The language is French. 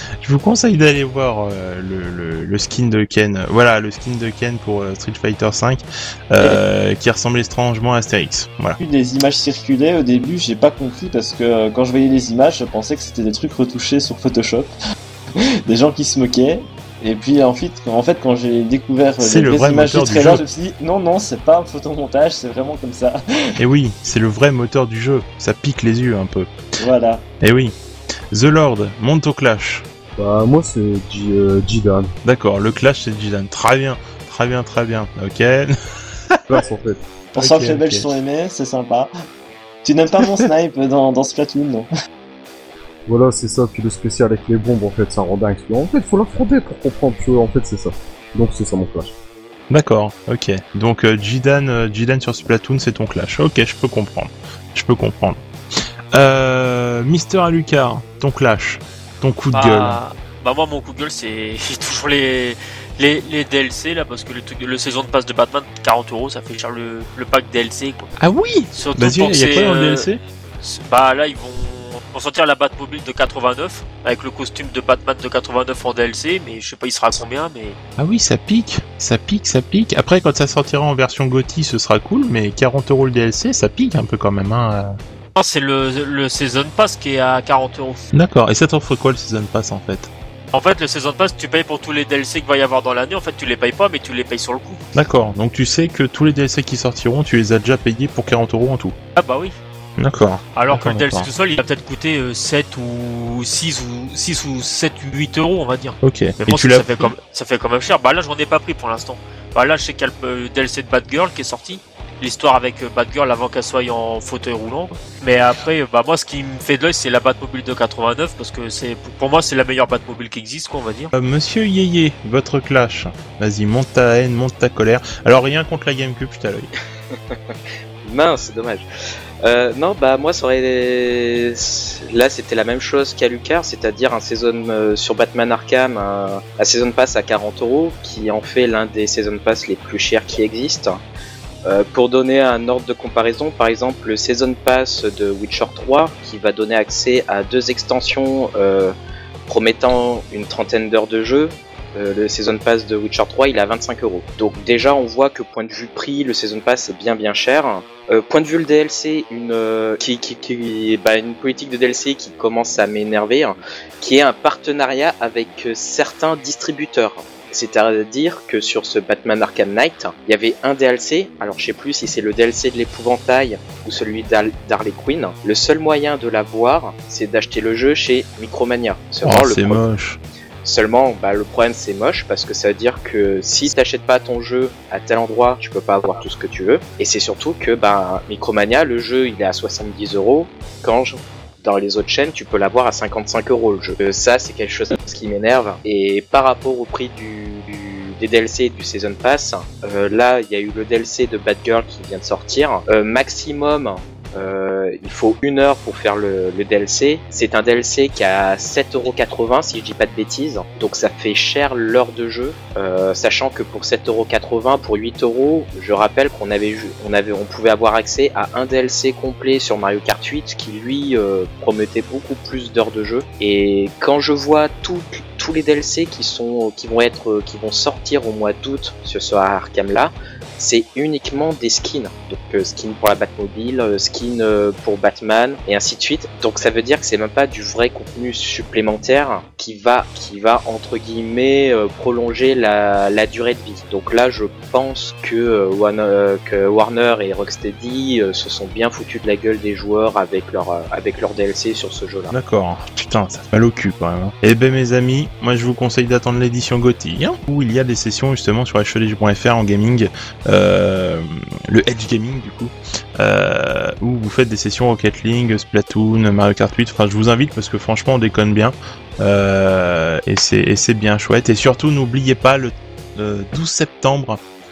Je vous conseille d'aller voir euh, le, le, le skin de Ken. Voilà, le skin de Ken pour euh, Street Fighter V, euh, qui ressemble étrangement à Astérix. Voilà. Des images circulaient au début, j'ai pas compris parce que quand je voyais les images, je pensais que c'était des trucs retouchés sur Photoshop, des gens qui se moquaient. Et puis en fait, en fait quand j'ai découvert les le vraies vrai images du trailer, jeu. je me suis dit non non, c'est pas un photomontage, c'est vraiment comme ça. Et oui, c'est le vrai moteur du jeu. Ça pique les yeux un peu. voilà. Et oui. The Lord, monte au clash. Bah, moi, c'est J- euh, Jidan. D'accord, le clash c'est Jidan. Très bien, très bien, très bien. Ok. Classe, en fait. Pour Ok, ça que les. Belges sont aimés, c'est sympa. Tu n'aimes pas mon snipe dans, dans Splatoon, non? Voilà, c'est ça. Puis le spécial avec les bombes, en fait, ça rend dingue. En fait, faut l'affronter pour comprendre, tu vois. En fait, c'est ça. Donc, c'est ça mon clash. D'accord, ok. Donc euh, Jidan, euh, Jidan sur Splatoon, c'est ton clash. Ok, je peux comprendre. Je peux comprendre. Euh, Mister Alucard, ton clash, ton coup de gueule. Bah, bah moi mon coup de gueule c'est toujours les, les, les DLC là parce que le, truc de- le saison de passe de Batman 40 euros ça fait cher le, le pack DLC quoi. Ah oui Surtout Vas-y, pour il y a que quoi dans le c'est, euh, DLC Bah là ils vont, vont sortir la Batmobile de 89 avec le costume de Batman de 89 en DLC mais je sais pas il sera à combien mais Ah oui, ça pique, ça pique, ça pique. Après, quand ça sortira en version GOTY, ce sera cool, mais 40 euros le DLC, ça pique un peu quand même. Hein. Non c'est le, le season pass qui est à 40 euros. D'accord, et ça t'offre quoi le Season Pass en fait? En fait le season pass tu payes pour tous les DLC qu'il va y avoir dans l'année en fait tu les payes pas mais tu les payes sur le coup. D'accord, donc tu sais que tous les DLC qui sortiront, tu les as déjà payés pour 40 euros en tout. Ah bah oui. D'accord. Alors que le DLC tout seul, il va peut-être coûter euh, 7 ou 6 ou 6 ou 7 ou 8 euros, on va dire. Ok. Mais et tu ça, fait comme, ça fait quand même cher. Bah là, j'en ai pas pris pour l'instant. Bah là, je sais qu'il y a le euh, DLC de Batgirl qui est sorti. L'histoire avec euh, Batgirl avant qu'elle soit en fauteuil roulant. Mais après, euh, bah moi, ce qui me fait de l'œil, c'est la Batmobile de 89 parce que c'est, pour moi, c'est la meilleure Batmobile qui existe, quoi, on va dire. Euh, Monsieur Yeye, votre clash. Vas-y, monte ta haine, monte ta colère. Alors rien contre la GameCube, je t'ai l'œil. Mince, dommage. Euh, non, bah moi, ça aurait. Là, c'était la même chose qu'à Lucar, c'est-à-dire un saison euh, sur Batman Arkham, un, un season pass à 40 euros, qui en fait l'un des season pass les plus chers qui existent. Euh, pour donner un ordre de comparaison, par exemple, le season pass de Witcher 3, qui va donner accès à deux extensions euh, promettant une trentaine d'heures de jeu, euh, le Season Pass de Witcher 3 il est à 25 euros. Donc déjà on voit que point de vue prix le Season Pass est bien bien cher. Euh, point de vue le DLC, une qui, qui, qui bah, une politique de DLC qui commence à m'énerver, hein, qui est un partenariat avec certains distributeurs. C'est-à-dire que sur ce Batman Arkham Knight, il y avait un DLC, alors je sais plus si c'est le DLC de l'épouvantail ou celui d'Har- d'Harley Quinn. Le seul moyen de l'avoir, c'est d'acheter le jeu chez Micromania. Seulement, Oh, c'est moche. Seulement, bah, le problème c'est moche parce que ça veut dire que si t'achètes pas ton jeu à tel endroit, tu peux pas avoir tout ce que tu veux. Et c'est surtout que bah, Micromania, le jeu il est à 70 euros. Quand je- dans les autres chaînes, tu peux l'avoir à 55 euros le jeu. Euh, ça, c'est quelque chose qui m'énerve. Et par rapport au prix du, du- des DLC et du Season Pass, euh, là, il y a eu le DLC de Batgirl qui vient de sortir. Euh, maximum, euh, il faut une heure pour faire le, le DLC. C'est un DLC qui a 7,80€ si je dis pas de bêtises. Donc ça fait cher l'heure de jeu. Euh, sachant que pour 7,80€ pour 8€, je rappelle qu'on avait, on avait, on pouvait avoir accès à un DLC complet sur Mario Kart 8 qui lui euh, promettait beaucoup plus d'heures de jeu. Et quand je vois tout- tous les DLC qui sont, qui vont être, qui vont sortir au mois d'août sur ce Arkham là, c'est uniquement des skins. Donc euh, skin pour la Batmobile, euh, skin euh, pour Batman et ainsi de suite. Donc ça veut dire que c'est même pas du vrai contenu supplémentaire qui va qui va entre guillemets euh, prolonger la, durée de vie. Donc là je pense que, euh, Warner, et Rocksteady se sont bien foutus de la gueule des joueurs avec leur avec leur DLC sur ce jeu là. D'accord. Putain, ça fait mal au cul quand même. hein. Eh ben mes amis, moi je vous conseille d'attendre l'édition GOTY, hein, où il y a des sessions justement sur HEDJ.fr en gaming, le Edge Gaming du coup, euh, où vous faites des sessions Rocket League, Splatoon, Mario Kart 8. Enfin, je vous invite parce que franchement on déconne bien euh, et c'est bien chouette. Et surtout n'oubliez pas le euh, 12 septembre